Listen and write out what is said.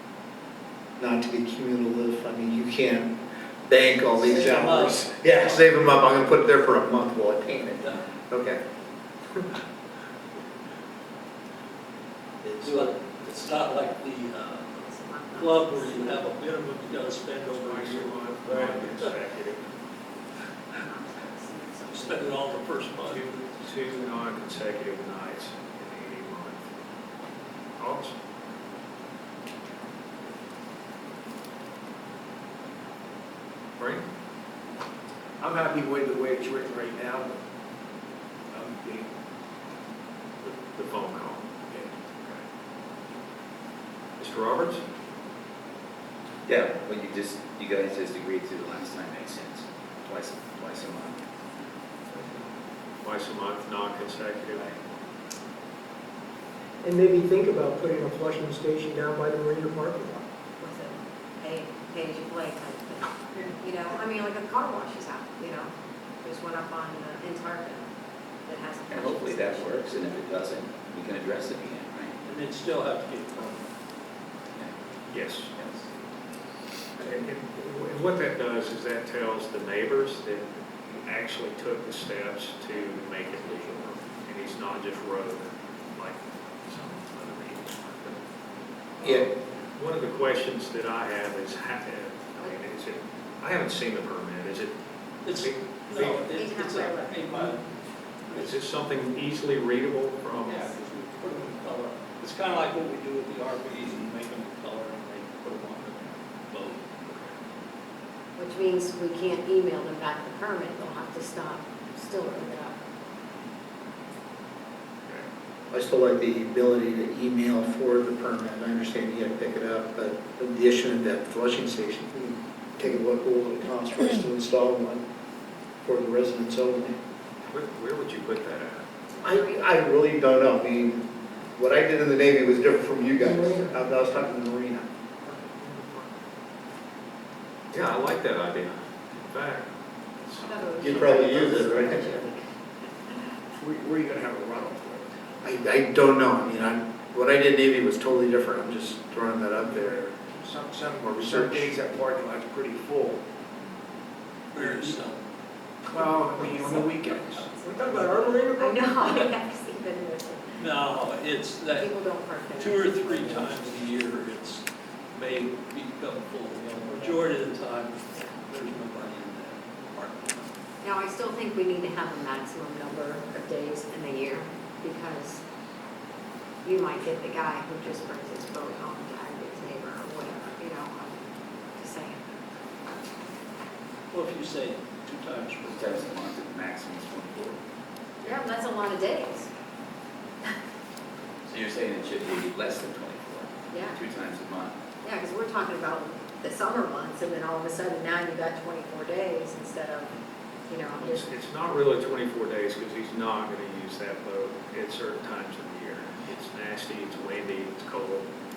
not to be cumulative. I mean, you can't bank all these Save 'em up. hours. Yeah, save them up, I'm gonna put it there for a month while I paint it, okay. It's, uh, it's not like the uh, club where you have a minimum you gotta spend over a year. You Spend it all in the first month. Two, two non-consecutive nights in any month. August. Frank? I'm happy with the way it's written right now, but um, I'm being, The, the phone call. yeah. Mr. Roberts? Yeah, what you just, you guys just agreed to the last time makes sense, twice, twice a month. Twice a month, non-consecutive. And maybe think about putting a flushing station down by the marina parking lot. was a pay, pay as you play type thing. You know, I mean, like a car wash is out, you know, there's one up on uh, in Tarpon that has. a And hopefully that flushing works, and if it doesn't, we can address it again, right? And then still have to get a permit. Yes. Yes. And, and what that does is that tells the neighbors that he actually took the steps to make it legal. And he's not just road like some other people. Yeah. uh, One of the questions that I have is, ha- I mean, is it, I haven't seen the permit. Is it, It's, no, it- it's a, hey, my, is it something easily readable from? yeah, 'cause we put them in color. It's kinda like what we do with the RVs, and make them in color and they put them on the boat. station, Which means we can't email them back the permit, they'll have to stop, still rip it up. I still like the ability to email for the permit, I understand you gotta pick it up, but the addition of that flushing station, we can take a look, at what it costs for us to install one for the residents only. Where, where would you put that at? I, I really don't know, I mean, what I did in the Navy was different from you guys, I I was talking to the Marina. Yeah, I like that idea. In fact, You'd probably use it, right? Where, where are you gonna have a runoff for I, I don't know, I mean, I'm, what I did in Navy was totally different, I'm just throwing that up there. it? Some, some, More some research. days that parking lot's pretty full. Very simple. Well, I mean, on the weekends. We're talking about our marina I parking lot? know, I guess even with, No, it's that, people don't park there. two or three times a year, it's may become full. The Majority of the time, there's nobody in that parking lot. Now, I still think we need to have a maximum number of days in the year, because you might get the guy who just brings his boat home to hire his neighbor or whatever, you know, I'm just saying. Well, if you say two times per Twice day, a month, at maximum is twenty-four. Yeah, that's a lot of days, So you're saying it should be less than twenty-four, yeah, two times a month? yeah, because we're talking about the summer months, and then all of a sudden, now you got twenty-four days instead of, you know, It's, just, it's not really 24 days because he's not going to use that boat at certain times of the year. It's nasty, it's windy, it's cold,